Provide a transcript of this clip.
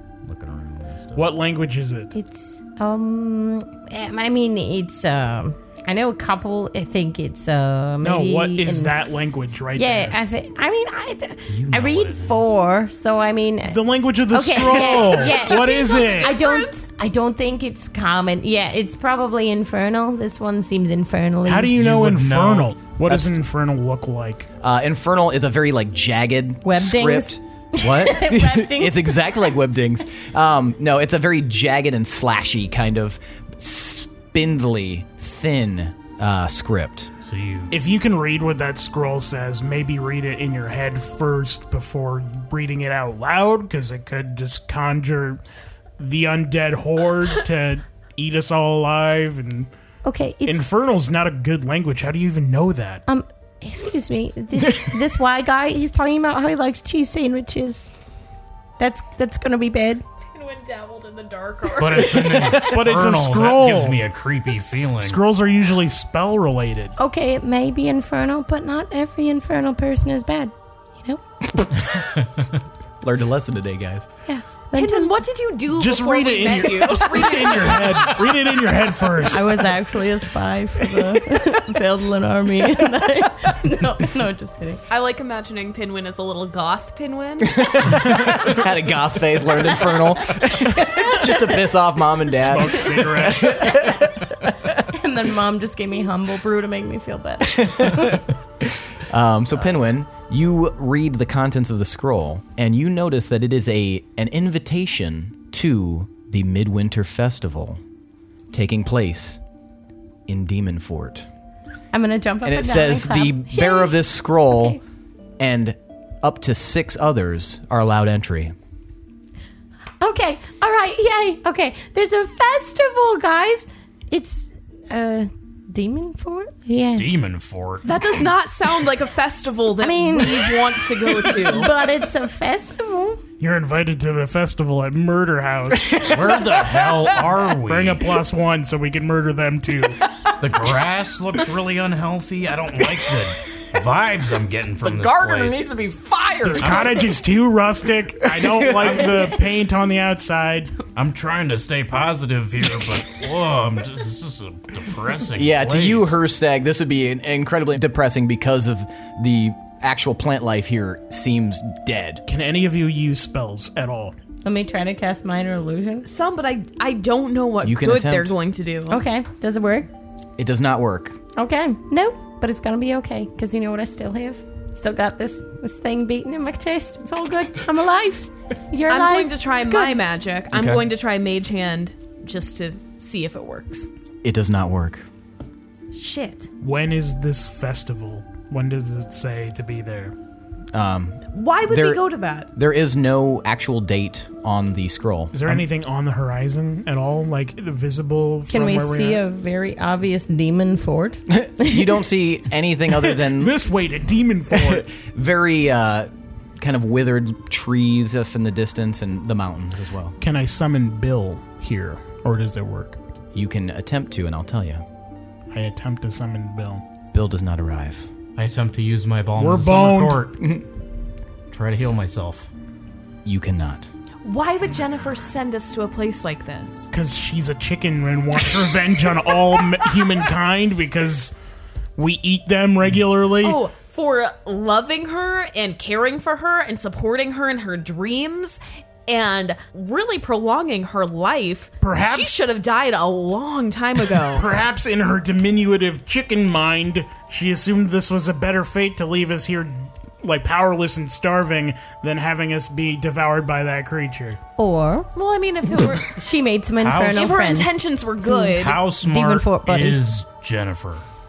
looking around and stuff. What language is it? It's um, um, I mean it's um, I know a couple. I think it's uh, No, maybe what is in- that language right Yeah, there? I think. I mean, I You I know what read it is. four, so I mean. The language of the Okay, scroll. yeah, yeah. What is it? I don't. I don't think it's common. Yeah, it's probably infernal. This one seems infernally. How do you know would know. Infernal? What does That's- Infernal look like? Uh, Infernal is a very like jagged Web dings? script. What? dings? it's exactly like webdings. Um, no, it's a very jagged and slashy kind of spindly, thin uh, script. So you If you can read what that scroll says, maybe read it in your head first before reading it out loud, because it could just conjure the undead horde to eat us all alive. And Okay, it's Infernal's not a good language. How do you even know that? um. Excuse me. This this white guy. He's talking about how he likes cheese sandwiches. That's that's gonna be bad. Pinwin dabbled in the dark art. But it's an But it's a infernal. scroll. That gives me a creepy feeling. Scrolls are usually spell related. Okay, it may be infernal, but not every infernal person is bad. You know. Learned a lesson today, guys. Yeah. Pinwin, what did you do Just before read we it in met your, you? just read it in your head. Read it in your head first. I was actually a spy for the Veldlin army. and I- no, no, just kidding. I like imagining Pinwin as a little goth Pinwin. Had a goth face, learned Infernal, just to piss off mom and dad. Smoke cigarettes. And then mom just gave me humble brew to make me feel better. Um, so Pinwin, you read the contents of the scroll, and you notice that it is a an invitation to the Midwinter Festival taking place in Demon Fort. I'm gonna jump up And and, it down says and the clap. bearer of Yay. this scroll Okay. and up to six others are allowed entry. Okay, all right, yay. Okay, there's a festival, guys. It's uh, demon fort. Yeah, Demon fort. That does not sound like a festival that mean- we want to go to. but it's a festival. You're invited to the festival at Murder House. Where the hell are we? Bring a plus one so we can murder them too. The grass looks really unhealthy. I don't like the vibes I'm getting from this place. to be fired. Cottage is too rustic. I don't like the paint on the outside. I'm trying to stay positive here, but whoa, I'm just, this is a depressing. Yeah, to you, place. Herstag, this would be an- incredibly depressing because of the actual plant life here seems dead. Can any of you use spells at all? Let me try to cast minor illusion. Some, but I I don't know what You can good attempt. they're going to do. Okay, does it work? It does not work. Okay, no, but it's gonna be okay because you know what? I still have. Still got this this thing beating in my chest. It's all good. I'm alive. You're I'm alive. going to try It's my good. magic. I'm Okay. going to try Mage Hand just to see if it works. It does not work. Shit. When is this festival? When does it say to be there? Why would there- we go to that? There is no actual date on the scroll. Is there anything on the horizon at all, like visible? Can from we where we see are? a very obvious demon fort? You don't see anything other than This way to Demon Fort. very uh, kind of withered trees off in the distance and the mountains as well. Can I summon Bill here, or does it work? You can attempt to, and I'll tell you. I attempt to summon Bill. Bill does not arrive. I attempt to use my balm. We're of the summer boned. court. Try to heal myself. You cannot. Why would Jennifer send us to a place like this? Because she's a chicken and wants revenge on all m- humankind because we eat them regularly. Oh, for loving her and caring for her and supporting her in her dreams and really prolonging her life. Perhaps- she should have died a long time ago. Perhaps in her diminutive chicken mind, she assumed this was a better fate to leave us here, like powerless and starving, than having us be devoured by that creature. Or well, I mean, if it were she made some House- infernal if her friends. intentions were good, How Demon smart fort buddies. is Jennifer?